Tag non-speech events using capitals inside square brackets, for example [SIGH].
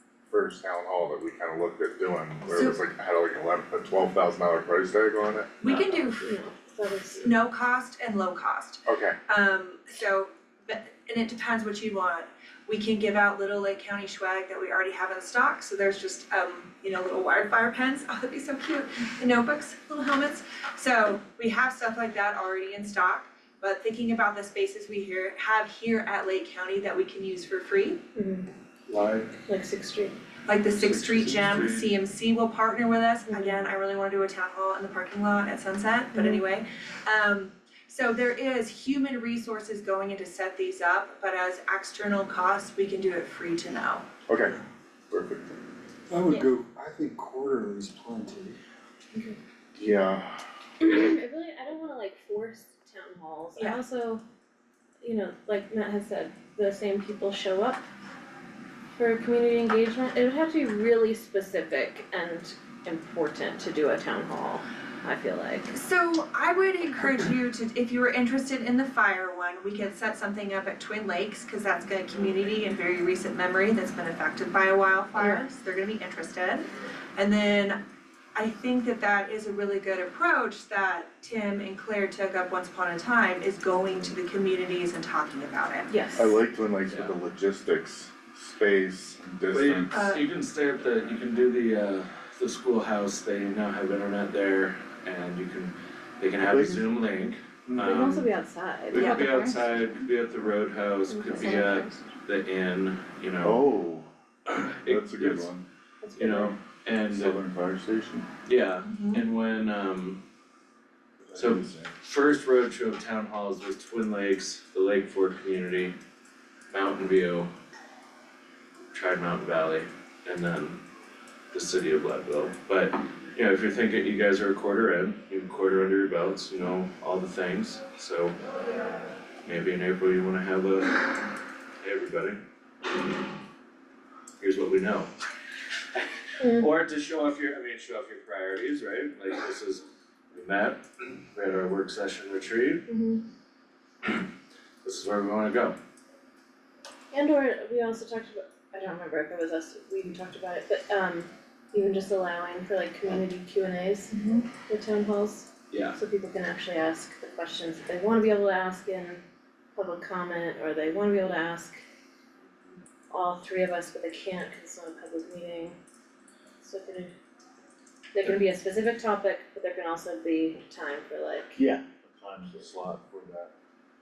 first town hall that we kinda looked at doing, where it was like, had like eleven, a twelve thousand dollar price tag on it? We can do No, that was, no cost and low cost. Okay, Um, so, but, and it depends what you want. We can give out little Lake County swag that we already have in stock, so there's just, um, you know, little wildfire pens, [LAUGHS] oh, that'd be so cute, and notebooks, little helmets. So we have stuff like that already in stock, but thinking about the spaces we here, have here at Lake County that we can use for free, mhm, Live, like Sixth Street. like the Sixth Street Gym, Sixth CMC will partner with us. Mhm. Again, I really wanna do a town hall in the parking lot at Sunset, but Mhm. anyway. Um, so there is human resources going in to set these up, but as external costs, we can do it free to know. okay, perfect. I Yeah. would go, I think quarterly is plenty. Yeah, I really, I don't wanna like force town halls, I Yeah. also, you know, like Matt has said, the same people show up for community engagement, it would have to be really specific and important to do a town hall, I feel like. So I would encourage you to, if you were interested in the fire one, we could set something up at Twin Lakes, cause that's got a community in very recent memory that's been affected by a wildfire, so they're gonna be interested. And then I think that that is a really good approach that Tim and Claire took up once upon a time, is going to the communities and talking about it. Yes. I liked when like with the logistics, space, distance. Uh, But you, you can stay at the, you can do the, uh, the schoolhouse, they now have internet there, and you can, they can have a Like- Zoom link. Mm. It can also Um, be outside. It Yeah. could be outside, could be at the roadhouse, could be uh, at the inn, you know. Oh, It- that's a good it's- one, That's You good. know, and, uh, Southern Fire Station. yeah, Mhm. and when, um, So- first road trip of town halls was Twin Lakes, the Lake Ford community, Mountain View, tried Mountain Valley, and then the city of Leadville. But, you know, if you're thinking you guys are a quarter in, you have a quarter under your belts, you know, all the things, so maybe in April you wanna have a, hey, everybody. Here's what we know. Mm. Or to show off your, I mean, show off your priorities, right? Like this is, we met, we had our work session retreat, Mhm. this is where we wanna go. And or we also talked about, I don't remember if it was us, we even talked about it, but um even just allowing for like community Q and As Mhm. with town halls. Yeah. So people can actually ask the questions that they wanna be able to ask in public comment, or they wanna be able to ask all three of us, but they can't cause it's not a public meeting. So it can, there can be a specific topic, but there can also be time for like Time's the slot for that.